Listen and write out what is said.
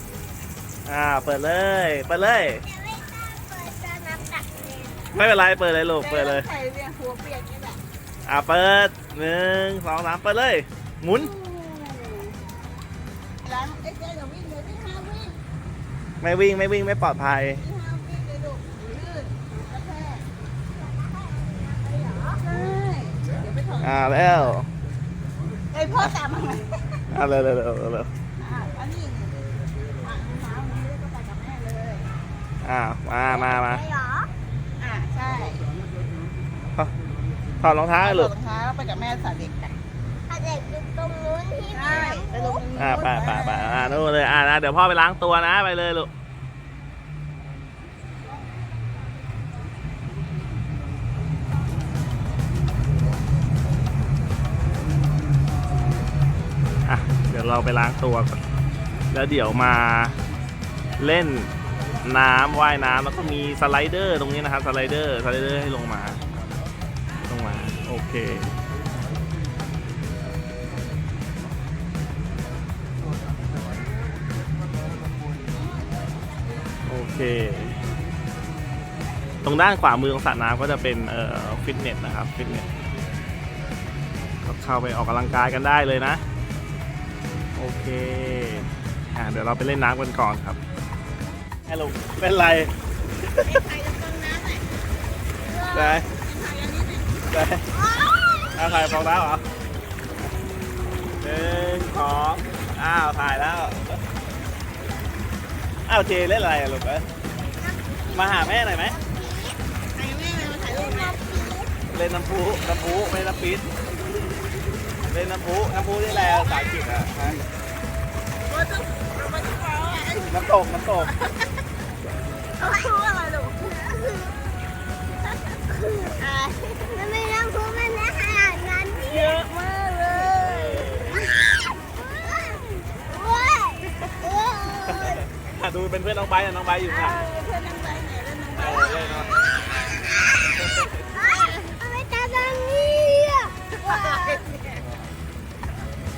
อ่าเปิดเลยเปิดเลย ไม่เป็นไรเปิดเลยลูกเปิดเลยใส่เรียงหัวเปียกนี่แหละอ่าเปิดหนึ่งสองสามเปิดเลย หมุนร้านเอ๊ะเจ๊เดี๋ยววิ่งเลยวิ่งห้ามวิ่งไม่วิ่งไม่วิ่งไม่ปลอดภัยวิ่งห้ามวิ่งเลยลูกลื่นกระแทกใช่เดี๋ยวไปถอดอ่าแล้วไอยพ่อตามมาไหมอ่าเร็วเร็วเร็วเร็วอะอันนี้อะเช้านี้ก็ไปกับแม่เลยอ่ามามามาไม่เหรออะ ใช่ถอดรองเท้าให้ลูกรองเท้าไปกับแม่สาเด็กกันเอาเด็กอยู่ตรงนู้นที่มีใช่ไปลงอ่าไปไปไปอ่านู่นเลยอ่านะเดี๋ยวพ่อไปล้างตัวนะไปเลยลูกอะเดี๋ยวเราไปล้างตัวก่อนแล้วเดี๋ยวมาเล่น น้ำว่ายน้ำแล้วก็มีสไลเดอร์ตรงนี้นะครับสไลเดอร์สไลเดอร์ให้ลงมาลงมาโอเคโอเค ตรงด้านขวามือของสระน้ำก็จะเป็นเอ่อฟิตเนสนะครับฟิตเนสก็เข้าไปออกกำลังกายกันได้เลยนะ โอเคอ่าเดี๋ยวเราไปเล่นน้ำกันก่อนครับ ฮัลโหลเป็นไรใครจะต้องน้ำไหนได้ใครอันนี้ดิได้เอาถ่ายฟองน้ำเหรอหนึ่งสองอ้าวถ่ายแล้วอ้าวเจเล่นอะไรอะลูกเอ้ยมาหาแม่หน่อยไหมใครแม่เลยมาถ่ายรูปแม่เล่นน้ำพุน้ำพุไม่น้ำปิดเล่นน้ำพุน้ำพุที่แรงภาษาอังกฤษอะ น้ำตกน้ำตกเอาคู่อะไรลูกอะมันไม่ต้องพูดมันนะขนาดนั้นเยอะมากเลยว้ายว้ายอะดูเป็นเพื่อนน้องไบร์ทอะน้องไบร์ทอยู่เอค่ะอเพื่อนนั่งไปไหนเล่นนั่งไปเออเล่นเนาะทำไมตาแบบนี้อะว้าย